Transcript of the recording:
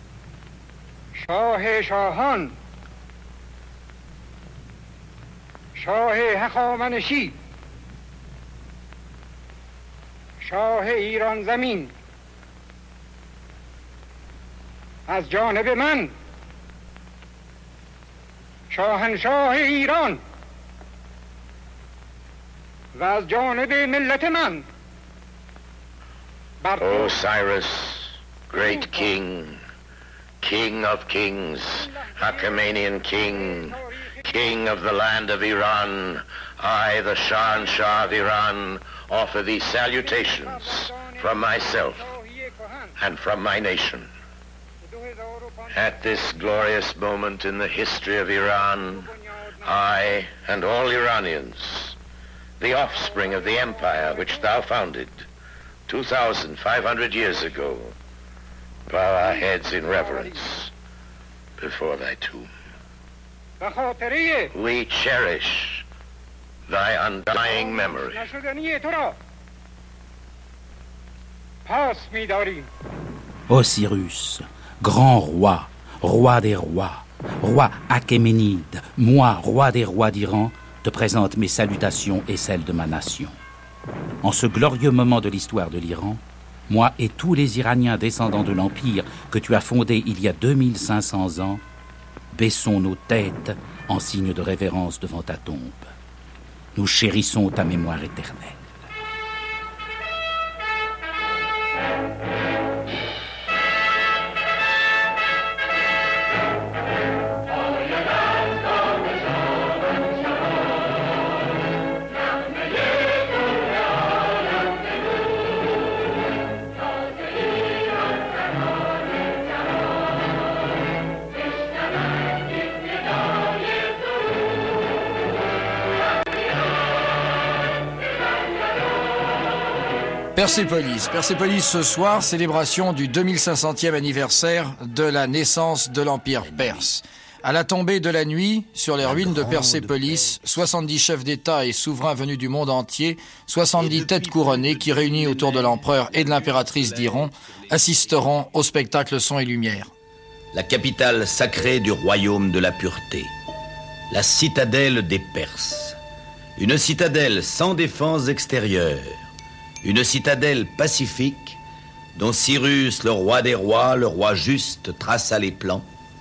شاه هخامنشی شاه ایران زمین. از جانب من. شاهنشاه ایران. و از جانب ملت من. O Cyrus, great king, king of kings, Achaemenian king, king of the land of Iran, I, the Shah Shah of Iran, offer thee salutations from myself and from my nation. At this glorious moment in the history of Iran, I and all Iranians, the offspring of the empire which thou founded 2,500 years ago, bow our heads in reverence before thy tomb. We cherish thy undying memory. Osiris, grand roi, roi des rois, roi achéménide, moi, roi des rois d'Iran, te présente mes salutations et celles de ma nation. En ce glorieux moment de l'histoire de l'Iran, moi et tous les Iraniens descendants de l'Empire que tu as fondé il y a 2500 ans, baissons nos têtes en signe de révérence devant ta tombe. Nous chérissons ta mémoire éternelle. Persépolis. Persépolis ce soir, célébration du 2500e anniversaire de la naissance de l'Empire perse. À la tombée de la nuit, sur les ruines de Persépolis, 70 chefs d'État et souverains venus du monde entier, 70 têtes couronnées qui, réunies autour de l'empereur et de l'impératrice d'Iran, assisteront au spectacle son et lumière. La capitale sacrée du royaume de la pureté. La citadelle des Perses. Une citadelle sans défense extérieure. Une citadelle pacifique dont Cyrus, le roi des rois, le roi juste, traça les plans,